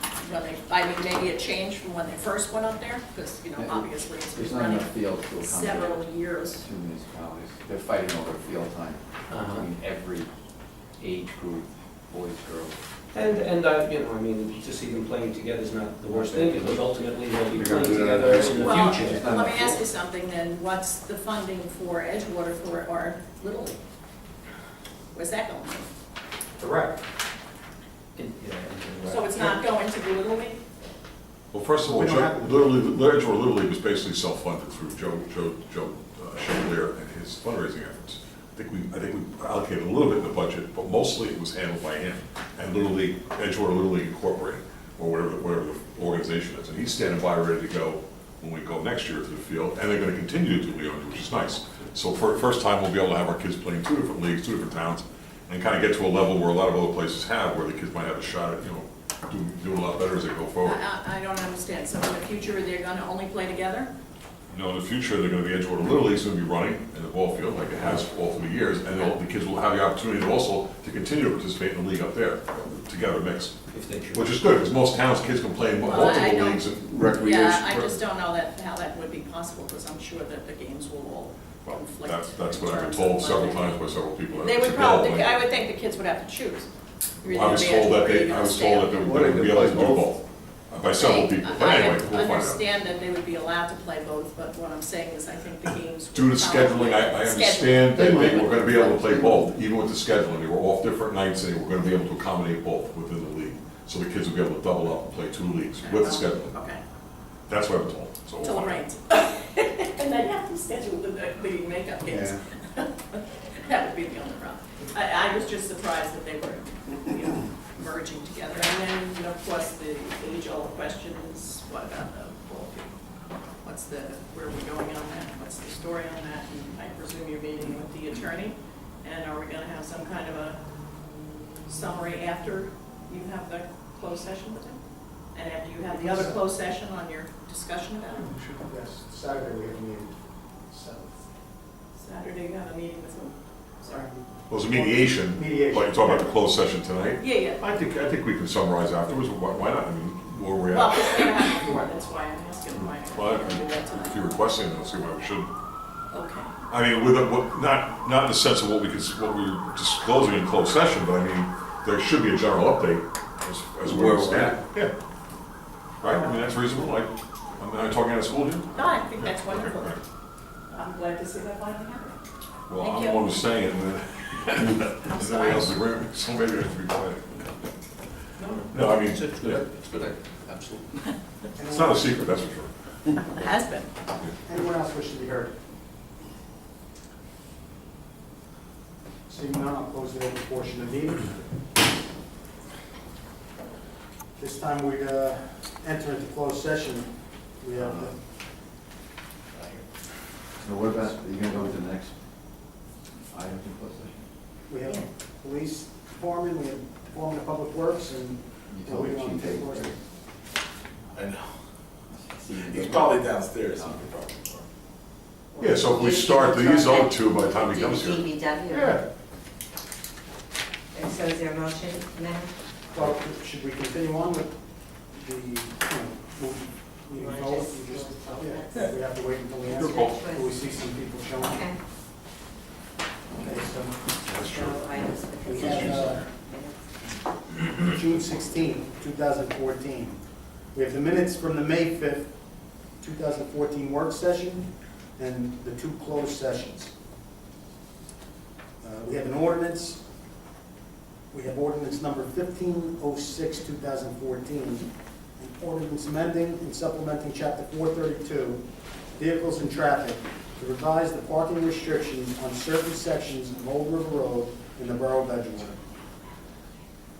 When they, I mean, maybe it changed from when they first went up there, because, you know, obviously it's There's been not running enough fields to several accommodate years. two municipalities. They're fighting over field time Uh-huh. between every age group, boys, girls. And, and, uh, you know, I mean, just even playing together is not the worst thing, because ultimately they'll be You're playing gonna do that in together high in school. Well, the It's future. not let me enough ask you field. something then, what's the funding for Edgewater for our Little League? Where's that going? Correct. So it's not going to the Little League? Well, first of all, We don't Joe, have- Little League, Edgewater Little League was basically self-funded through Joe, Joe, Joe uh, Chevalier and his fundraising efforts. I think we, I think we allocated a little bit in the budget, but mostly it was handled by him and Little League, Edgewater Little League Incorporated, or whatever, whatever the organization is. And he's standing by, ready to go when we go next year to the field, and they're gonna continue to do Leonia, which is nice. So for, first time, we'll be able to have our kids playing two different leagues, two different towns, and kind of get to a level where a lot of other places have, where the kids might have a shot at, you know, doing, doing a lot better as they go I, forward. I- I don't understand, so in the future, they're gonna only play together? You know, in the future, they're gonna be Edgewater Little League's gonna be running in the ball field like it has all through the years, and they'll- the kids will have the opportunity to also to continue to participate in the league up there, together mixed, If they choose. which is good, because most towns, kids can play in Well, I multiple don't- leagues and recreation. Yeah, I just don't know that, how that would be possible, because I'm sure that the games will all Well, conflict. that's, that's in what I've been terms told of several funding. times by several people. They would It's a goal, probably, and I would think the kids would have to choose. You're either I was gonna told be that Edgewater or they, you're I gonna was stay told up that they there. would be able to do both, uh, by several people, but I- anyway, we'll I find out. understand that they would be allowed to play both, but what I'm saying is I think the games. would Due to probably- scheduling, I, I Schedule. understand that they were gonna be able to play both, even with the scheduling, they were off different nights, and they were gonna be able to accommodate both within the league. So the kids would be able to double up and play two leagues with the scheduling, Okay, that's what I'm told, so. we'll till it find out. rains. And then you have to schedule the, the makeup games. That would be the only problem. I, I was just surprised that they were, you know, merging together. And then, you know, of course, the age-old question is, what about the ball field? What's the, where are we going on that? What's the story on that? And I presume you're meeting with the attorney? And are we gonna have some kind of a summary after you have the closed session with him? And after you have the other closed session on your discussion about it? Yes, Saturday we have a meeting, so. Saturday, you have a meeting with whom? Sorry. Well, it's a mediation, but you're Mediation. talking about the closed session tonight? Yeah, yeah. I think, I think we can summarize afterwards, why, why not, I mean, where we're Well, at. it's never happened before, that's why I'm asking why I Well, can't do that if you're tonight. requesting it, I'll see why we shouldn't. Okay. I mean, with, a- what- not, not in the sense of what we could, what we were disclosing in closed session, but I mean, there should be a general update as, as where we stand. Yeah. Right, I mean, that's reasonable, like, I'm not talking out of school, Jim? No, I think that's wonderful. Okay, I'm glad to see that finally happened. right. Well, Thank I'm you. the one who's saying it, and then, I'm is sorry. anybody else agreeing, so maybe I should be quiet. No, I mean, It's a good- yeah, it's a good, idea. absolutely. it's not a secret, that's for sure. It has been. Anyone else wish to be heard? Seeing none, I'll close the open portion of the meeting. This time we uh, enter into closed session. We have, So what about, are you gonna go into the next item in closed session? we have police foreman, we have foreman of public works, and You told we want me to take more. Tuesday. I know. He's right? probably downstairs. he could probably- Yeah, so if we start these out two by the time he comes here. DPW. Yeah. And so is there a motion, Madam? Well, should we continue on with the, you know, we, we You wanna vote, just- we just, vote, yeah, that's- we have to wait until we Your answer. call. Till we see some people showing. Okay, Okay, so That's true. so items with we consent. have, uh, June 16, 2014. We have the minutes from the May 5th, 2014 work session and the two closed sessions. Uh, We have an ordinance, we have ordinance number 1506, 2014, an ordinance amending and supplementing Chapter 432, Vehicles and Traffic, to revise the parking restrictions on certain sections of Old River Road in the Borough of Edgewater.